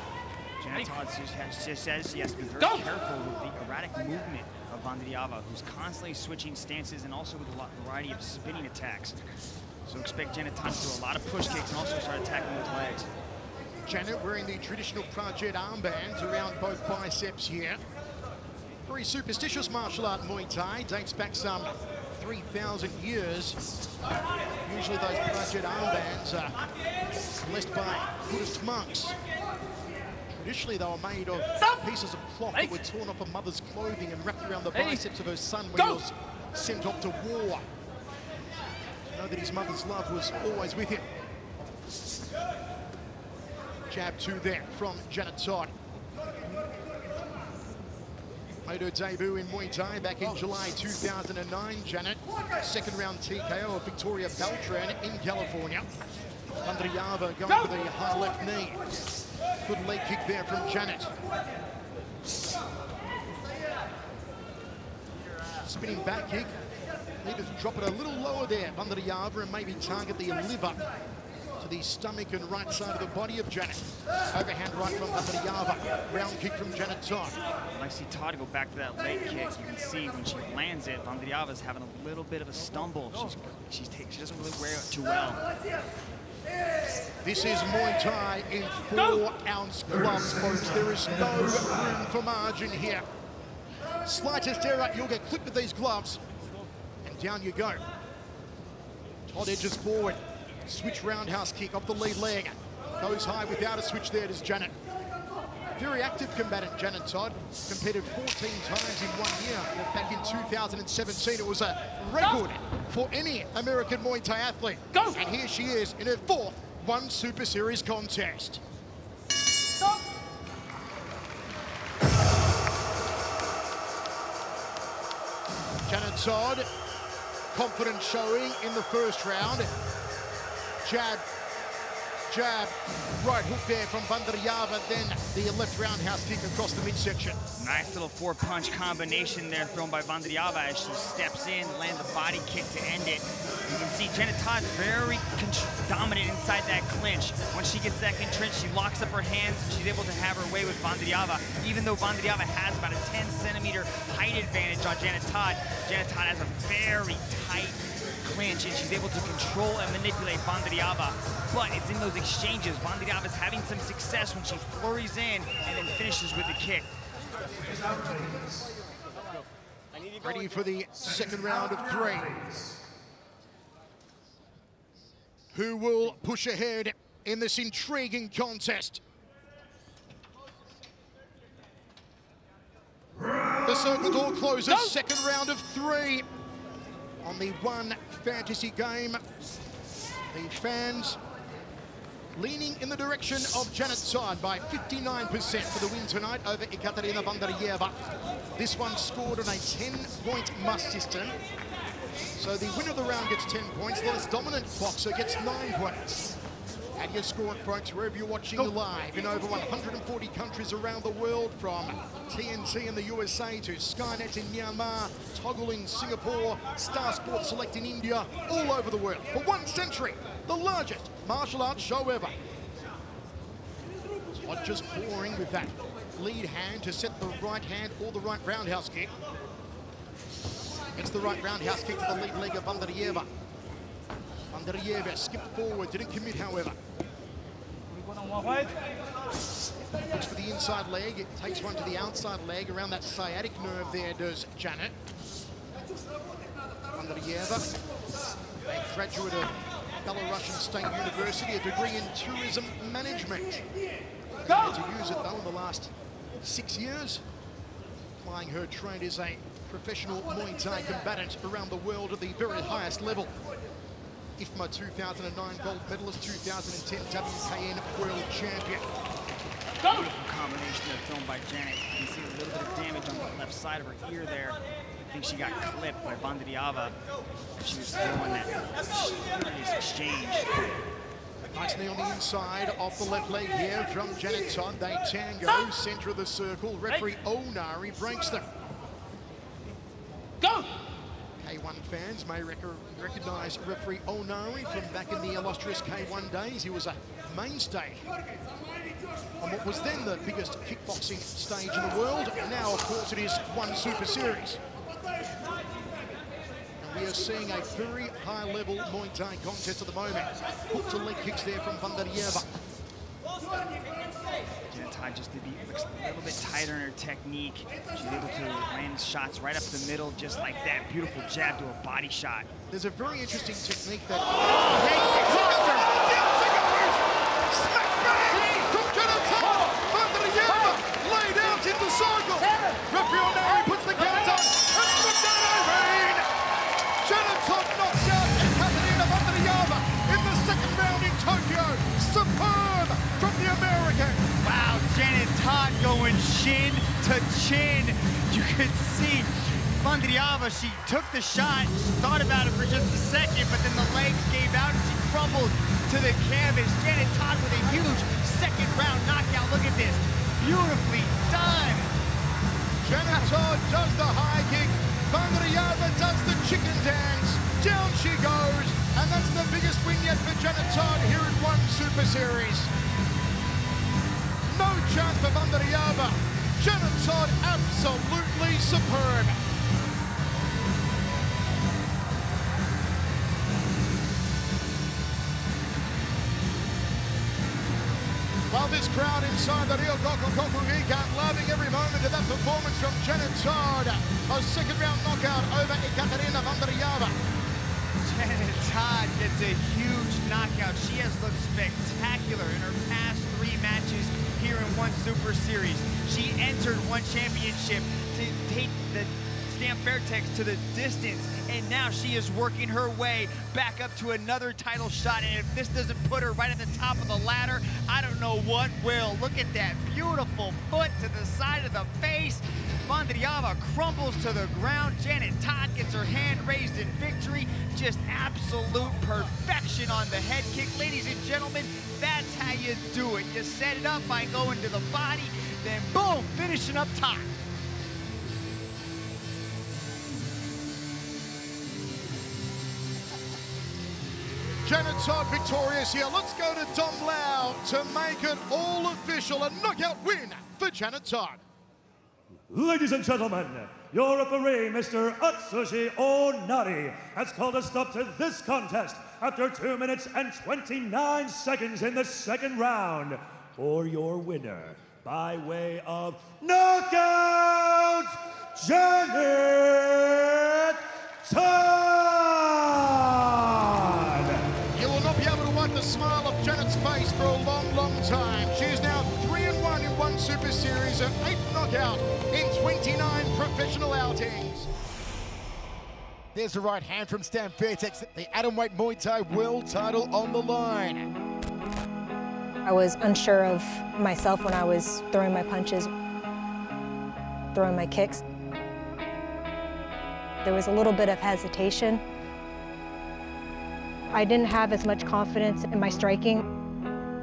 Stop! Janet Todd just says she has to be very Go. careful with the erratic movement of Bandariava, who's constantly switching stances and also with a variety of spinning attacks. So expect Janet Todd to do a lot of push kicks and also start attacking with legs. Janet wearing the traditional Prajet armbands around both biceps here. Very superstitious martial art Muay Thai, dates back some 3,000 years. Usually those Prajet armbands are blessed by Buddhist monks. Traditionally, they were made of pieces of cloth that were torn off a mother's clothing and wrapped around the biceps of her son when he was sent off to war. To know that his mother's love was always with him. Jab two there from Janet Todd. Made her debut in Muay Thai back in July 2009. Janet, second round TKO of Victoria Beltran in California. Bandariava going for the high left knee. Good leg kick there from Janet. Spinning back kick. Need to drop it a little lower there, Bandariava, and maybe target the liver to the stomach and right side of the body of Janet. Overhand right from Bandariava. Round kick from Janet Todd. I see Todd go back to that leg kick. You can see when she lands it, is having a little bit of a stumble. She's, she's she doesn't really wear it too well. This is Muay Thai in four-ounce gloves, folks. There is no room for margin here. Slightest error, you'll get clipped with these gloves. And down you go. Todd edges forward. Switch roundhouse kick off the lead leg. Goes high without a switch there, does Janet. Very active combatant, Janet Todd. Competed 14 times in one year. Back in 2017, it was a record for any American Muay Thai athlete. Go. And here she is in her fourth One Super Series contest. Stop. Janet Todd, confident showing in the first round jab, jab, right hook there from Bandariava, then the left roundhouse kick across the midsection. Nice little four-punch combination there thrown by Bandariava as she steps in, lands a body kick to end it. You can see Janet Todd very dominant inside that clinch. When she gets that clinch, she locks up her hands and she's able to have her way with Bandariava. Even though Bandariava has about a 10 centimeter height advantage on Janet Todd, Janet Todd has a very tight clinch and she's able to control and manipulate Bandariava. But it's in those exchanges. Is having some success when she flurries in and then finishes with the kick. Ready for the second round of three. Who will push ahead in this intriguing contest? The circle door closes, second round of three on the one fantasy game. The fans leaning in the direction of Janet's side by 59% for the win tonight over Ekaterina Bandarieva. This one scored on a 10-point must system. So the winner of the round gets 10 points, the less dominant boxer gets 9 points. And your score, folks, wherever you're watching Go. live in over 140 countries around the world, from TNT in the USA to Skynet in Myanmar, Toggle in Singapore, Star Sports Select in India, all over the world. For one century, the largest martial arts show ever. Todd just pouring with that lead hand to set the right hand or the right roundhouse kick. It's the right roundhouse kick to the lead leg of Bandarieva. Andreeva skipped forward, didn't commit, however. Looks for the inside leg, it takes one to the outside leg, around that sciatic nerve there does Janet. Andreeva, a graduate of Belarusian State University, a degree in tourism management. Go! To use it though in the last six years, applying her trade as a professional Muay Thai combatant around the world at the very highest level. IFMA 2009 gold medalist, 2010 WKN world champion. Beautiful combination there thrown by Janet. You can see a little bit of damage on the left side of her ear there. I think she got clipped by Vandaryeva. She was throwing that serious exchange. Nice knee on the inside, off the left leg here from Janet Todd. They tango, center of the circle. Referee Onari breaks them. Go! K1 fans may rec recognize referee Onari from back in the illustrious K1 days. He was a mainstay on what was then the biggest kickboxing stage in the world. Now, of course, it is one Super Series. And we are seeing a very high-level Muay Thai contest at the moment. Hook to leg kicks there from Vandaryeva. Janet Todd just to be looks a little bit tighter in her technique. She's able to land shots right up the middle, just like that. Beautiful jab to a body shot. There's a very interesting technique that... Oh, Laid oh, Vandaryeva, she took the shot, she thought about it for just a second, but then the legs gave out and she crumbled to the canvas. Janet Todd with a huge second round knockout. Look at this, beautifully done. Janet Todd does the high kick. Vandaryeva does the chicken dance. Down she goes. And that's the biggest win yet for Janet Todd here in one Super Series. No chance for Vandaryeva. Janet Todd absolutely superb. This crowd inside the Ryogoku Kokugikan loving every moment of that performance from Janet Todd. A second round knockout over Ekaterina Vandaryeva. Janet Todd gets a huge knockout. She has looked spectacular in her past three matches here in one Super Series. She entered one championship to take the Stamp Fairtex to the distance, and now she is working her way back up to another title shot, and if this doesn't put her right at the top of the ladder, I don't know what will. Look at that beautiful foot to the side of the face. Vandaryeva crumbles to the ground. Janet Todd gets her hand raised in victory. Just absolute perfection on the head kick. Ladies and gentlemen, that's how you do it. You set it up by going to the body, then boom, finishing up top. Janet Todd victorious here. Let's go to Dom Lau to make it all official. A knockout win for Janet Todd. Ladies and gentlemen, your referee, Mr. Atsushi Onari, has called a stop to this contest after 2 minutes and 29 seconds in the second round for your winner by way of knockout, Janet Todd! For a long, long time. She is now 3 and 1 in one Super Series, her eighth knockout in 29 professional outings. There's the right hand from Stamp Fairtex, the Atomweight Muay Thai world title on the line. I was unsure of myself when I was throwing my punches, throwing my kicks. There was a little bit of hesitation. I didn't have as much confidence in my striking.